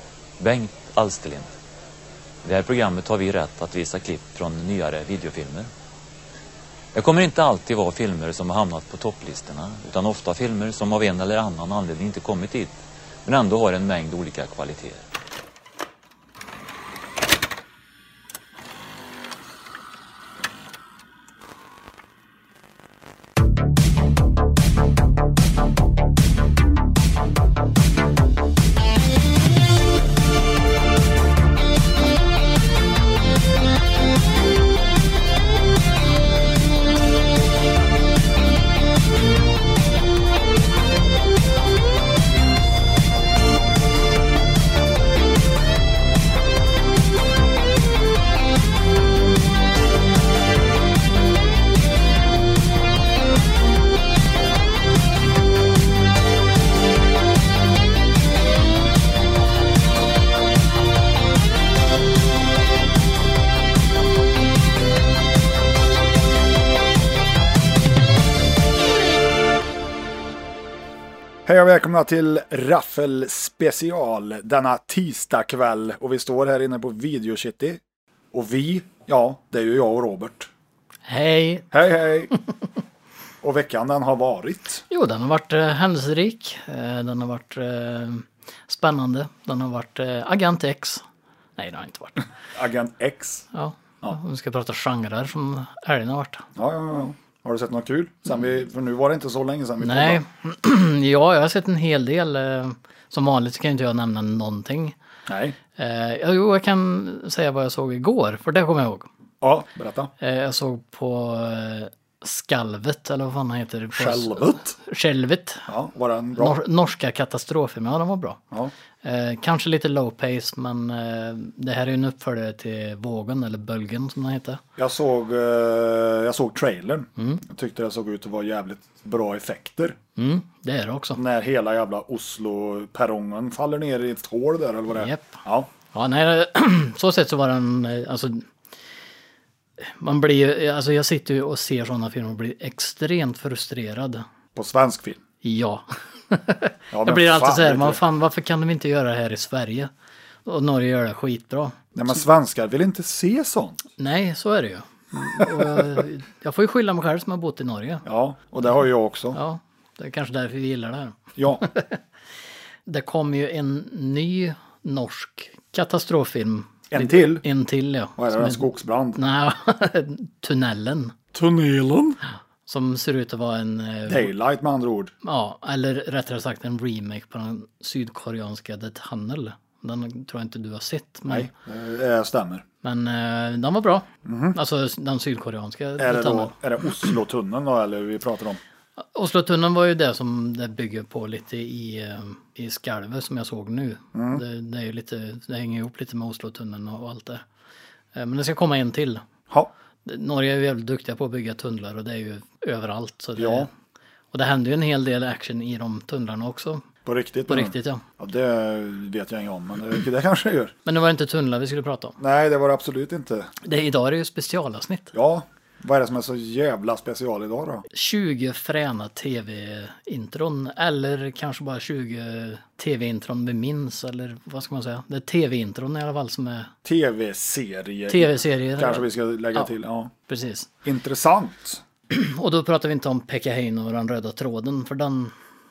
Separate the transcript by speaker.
Speaker 1: Bengt Alsterlind. I det här programmet har vi rätt att visa klipp från nyare videofilmer. Det kommer inte alltid vara filmer som har hamnat på topplistorna utan ofta filmer som av en eller annan anledning inte kommit dit men ändå har en mängd olika kvaliteter.
Speaker 2: Hej och välkomna till Raffel special denna tisdagkväll och vi står här inne på Video City. Och vi, ja, det är ju jag och Robert.
Speaker 3: Hej!
Speaker 2: Hej hej! och veckan den har varit.
Speaker 3: Jo, den har varit eh, händelserik. Eh, den har varit eh, spännande. Den har varit eh, Agent X. Nej, det har inte varit.
Speaker 2: Agent X.
Speaker 3: Ja. Om vi ska prata genrer som helgen har varit.
Speaker 2: Ja, ja, ja. Har du sett något kul? Sen vi, för nu var det inte så länge sedan vi
Speaker 3: Nej,
Speaker 2: poddade.
Speaker 3: ja, jag har sett en hel del. Eh, som vanligt så kan ju inte jag nämna någonting.
Speaker 2: Nej.
Speaker 3: Eh, ja, jo, jag kan säga vad jag såg igår, för det kommer jag ihåg.
Speaker 2: Ja, berätta.
Speaker 3: Eh, jag såg på eh, Skalvet, eller vad fan han heter. På
Speaker 2: Självet.
Speaker 3: Skälvet.
Speaker 2: Ja, var den bra?
Speaker 3: Nor- norska katastroffilmer, ja den var bra.
Speaker 2: Ja.
Speaker 3: Eh, kanske lite low pace, men eh, det här är ju en uppföljare till Vågen, eller Bölgen som den heter.
Speaker 2: Jag såg, eh, jag såg trailern. Jag tyckte det såg ut att vara jävligt bra effekter.
Speaker 3: Mm, det är det också.
Speaker 2: När hela jävla Oslo-perrongen faller ner i ett hål där eller vad det är.
Speaker 3: Japp.
Speaker 2: Ja.
Speaker 3: Ja, nej, så sett så var den, eh, alltså, man blir ju, alltså jag sitter ju och ser sådana filmer och blir extremt frustrerad.
Speaker 2: På svensk film.
Speaker 3: Ja.
Speaker 2: men
Speaker 3: jag blir alltid
Speaker 2: fan,
Speaker 3: så här,
Speaker 2: vet du.
Speaker 3: man, fan varför kan de inte göra det här i Sverige? Och Norge gör det skitbra.
Speaker 2: Nej men svenskar vill inte se sånt.
Speaker 3: Nej, så är det ju. Och jag, jag får ju skylla mig själv som har bott i Norge.
Speaker 2: Ja, och det har ju jag också.
Speaker 3: Ja, det är kanske därför vi gillar det här.
Speaker 2: Ja,
Speaker 3: Det kom ju en ny norsk katastroffilm.
Speaker 2: en till.
Speaker 3: En till ja.
Speaker 2: Vad är
Speaker 3: Som
Speaker 2: det? En skogsbrand?
Speaker 3: Nej, Tunneln.
Speaker 2: Tunnelen?
Speaker 3: Som ser ut att vara en... eh,
Speaker 2: Daylight med andra ord.
Speaker 3: Ja, eller rättare sagt en remake på den sydkoreanska The Tunnel. Den tror jag inte du har sett. Men,
Speaker 2: Nej, det Eh, stämmer.
Speaker 3: men eh, den var bra. Alltså den sydkoreanska
Speaker 2: Mhm. Är det,
Speaker 3: The Tunnel.
Speaker 2: då, är det Oslotunneln då eller vi pratar om?
Speaker 3: Oslotunneln var ju det som det bygger på lite i, eh, i skalvet som jag såg nu. Det, det, är ju lite, det hänger ihop lite med Oslotunneln och allt det. Eh, Men det ska komma en till.
Speaker 2: Ja,
Speaker 3: Norge är ju jävligt duktiga på att bygga tunnlar och det är ju överallt. Så det,
Speaker 2: Ja.
Speaker 3: Och det händer ju en hel del action i de tunnlarna också.
Speaker 2: på riktigt.
Speaker 3: På
Speaker 2: menar du?
Speaker 3: riktigt ja.
Speaker 2: Ja, det vet jag inte om, men det, det kanske jag gör.
Speaker 3: Men det var inte tunnlar vi skulle prata om.
Speaker 2: Nej, det var det absolut inte.
Speaker 3: Det, idag är det ju specialavsnitt.
Speaker 2: Ja, vad är det som är så jävla special idag då?
Speaker 3: 20 fräna tv-intron eller kanske bara 20 tv-intron vi minns eller vad ska man säga? Det är tv-intron i alla fall som är
Speaker 2: Tv-serie.
Speaker 3: tv-serier.
Speaker 2: Kanske vi ska lägga
Speaker 3: Ja.
Speaker 2: till. Ja.
Speaker 3: Precis.
Speaker 2: Intressant.
Speaker 3: Och då pratar vi inte om Pekka Heino och den röda tråden för den